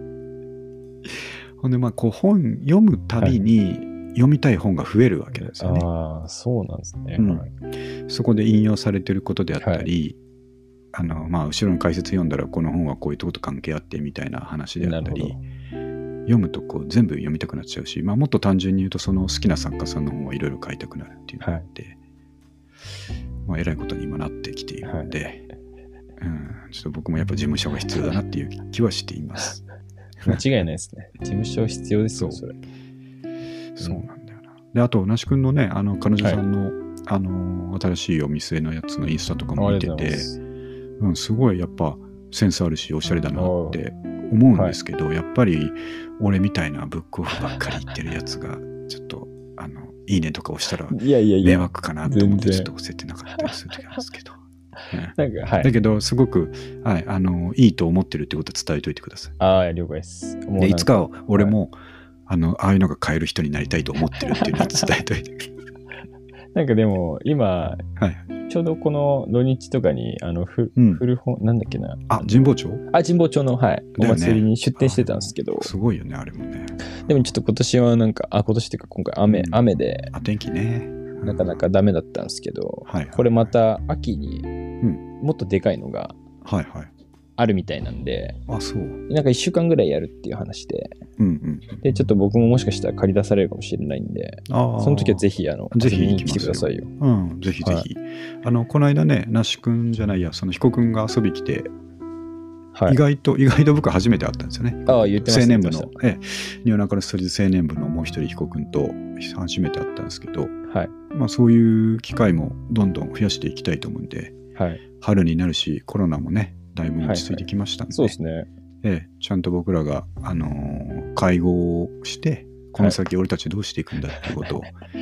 ほんでまあこう本読むたびに読みたい本が増えるわけですよね。 ああ、そうなんですね。うんはいそこで引用されてることであったり、あのまあ、後ろの解説読んだらこの本はこういうとこと関係あってみたいな話であったなるりほ読むとこう全部読みたくなっちゃうし、まあ、もっと単純に言うとその好きな作家さんの本はいろいろ買いたくなるっていうのがあって、まあ、えらいことに今なってきているので、うん、ちょっと僕もやっぱ事務所が必要だなっていう気はしています。間違いないですね。事務所必要ですよ、そそれ。そうなんだよな。で、あと、那須君のね、あの、彼女さんの、あの、新しいお店のやつのインスタとかもあ見りてがとうございてま、す。うん、すごいやっぱセンスあるしおしゃれだなって思うんですけど、やっぱり俺みたいなブックオフばっかり行ってるやつがちょっとあのいいねとか押したらいやいやい迷や、惑かなと思って全然ちょっと押せてなかったりする時あるんです けど、うんなんか、はだい。けどすごく、はい、あのいいと思ってるってことは伝えといてくださいああ、了解です。もうなでんいつか俺も、あのああいうのが買える人になりたいと思ってるっていうのは伝えといてなんかでも、今、 はい、ちょうどこの土日とかに、あの、ふうん、古本、なんだっけな、あ神保町あ、神保町の、はい、おだよね祭りに出店してたんですけど、すごいよねあれもねでもちょっと今年はなんか、あ、今年っていうか今回雨、うん雨で、あ天気ねなかな、かダメだったんですけどうん、はいはいこれまた秋にん、もっとでかいのがはいはいあるみたいなんで、あそうなんか1週間ぐらいやるっていう話で、うんうんで、ちょっと僕ももしかしたら借り出されるかもしれないんで、あその時はぜひ。ひ、あの、ぜひ遊びに来てくださいよ。うん、ぜひぜひ。あの、この間ね、那須くんじゃないや、その彦くんが遊び来て、はい意。外と、意外と僕初めて会ったんですよね。ああ、言ってました。青年部言っのて、ええ、ニオナカのストーリーズ青年部のもう一人彦くんと初めて会ったんですけど、ましたまあそういう機会もどんどん増やしていきたいと思うんで、はい。はい。春になるし、コロナもね、だいぶ落ち着いてきましたんで、そうですね。ええ、ちゃんと僕らが、あのー会合をして、この先俺たちどうしていくんだっていう ことを、